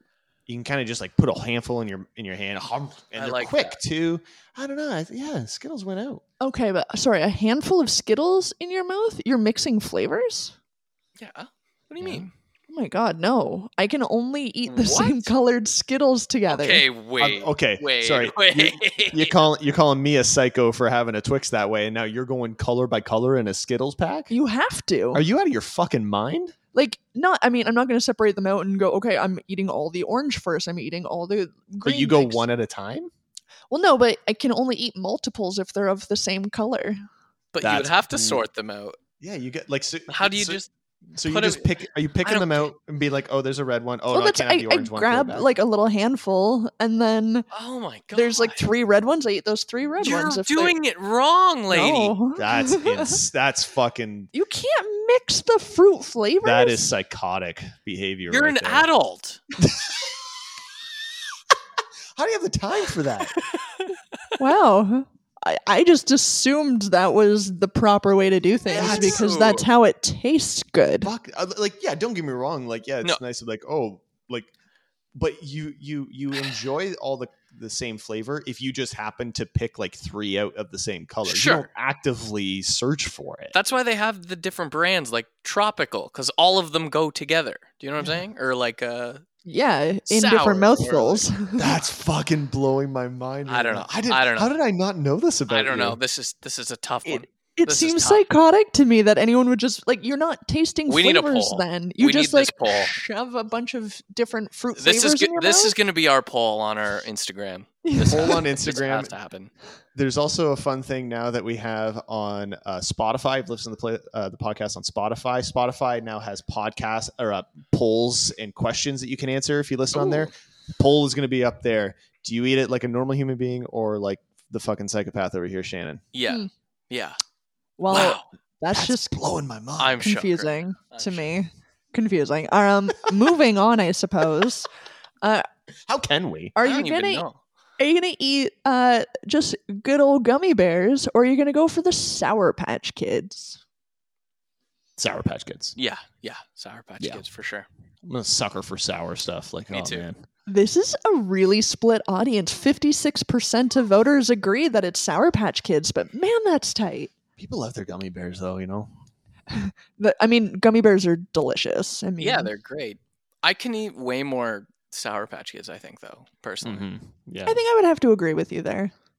you can kind of just like put a handful in your in your hand, hum, and I they're like quick too. I don't know. I, yeah, Skittles went out. Okay, but sorry, a handful of Skittles in your mouth? You're mixing flavors? Yeah. What do you Yeah. mean? Oh my god, no! I can only eat the What? same colored Skittles together. Okay, wait. Um, okay, wait. sorry. Wait. You- You call you're calling me a psycho for having a Twix that way, and now you're going color by color in a Skittles pack. You have to. Are you out of your fucking mind? like not i mean i'm not going to separate them out and go okay i'm eating all the orange first i'm eating all the green But you go next." one at a time. well no but i can only eat multiples if they're of the same color but you would That's have to weird. sort them out. Yeah, you get Mm. like. So, How do you so- just? So you put 'em- just pick? Are you don't picking them out and be like, oh, there's a red one. Oh, well no, I can't have the I orange one. Throw it grab back. like a little handful and then Oh my god! there's like three red ones i eat those three red You're ones if they're- doing it wrong, lady. No. that's ins- that's fucking you can't mix the fruit flavors that is psychotic behavior. You're right an there. adult. How do you have the time for that? wow I, I just assumed that was the proper way to do things That's- because that's how it tastes good Fuck, uh, like yeah, don't get me wrong. Like yeah, it's No. nice. to be Like oh, like, but you you you enjoy all the the same flavor if you just happen to pick like three out of the same color. You don't Sure. actively search for it. That's why they have the different brands like tropical because all of them go together. Do you know what I'm saying? Or like uh yeah in Sour or, like, different mouthfuls That's fucking blowing my mind. I right don't now. know. I, did, I don't know. How did I not know this about? I don't you? know. This is this is a tough one. It This is seems tough. psychotic to me that anyone would just like you're not tasting We need a flavors. poll. Then you We just need like this poll. shove a bunch of different fruit This flavors is in go- your this mouth. is going to be our poll on our Instagram. This Poll has- on This Instagram. has to happen. There's also a fun thing now that we have on uh, Spotify. I've listened to the, play, uh, the podcast on Spotify. Spotify now has podcasts or uh, polls and questions that you can answer if you listen on there. Poll is going to be up there. Do you eat it like a normal human being or like the fucking psychopath over here, Shannon? Yeah, Hmm. yeah. well, wow, that's, just blowing my mind. I'm shook. confusing I'm to shook. me. Confusing. Um, moving on, I suppose. How can we? Are I you don't even gonna know. are you gonna eat uh just good old gummy bears, or are you gonna go for the Sour Patch Kids? Sour Patch Kids. Yeah, yeah. Sour Patch Yeah. Kids for sure. I'm a sucker for sour stuff. Like, Me oh, too. man. This is a really split audience. Fifty-six percent of voters agree that it's Sour Patch Kids, but man, that's tight. People love their gummy bears, though, you know? But I mean, gummy bears are delicious. I mean, Yeah, they're great. I can eat way more Sour Patch Kids, I think, though, personally. Mhm. Yeah. I think I would have to agree with you there.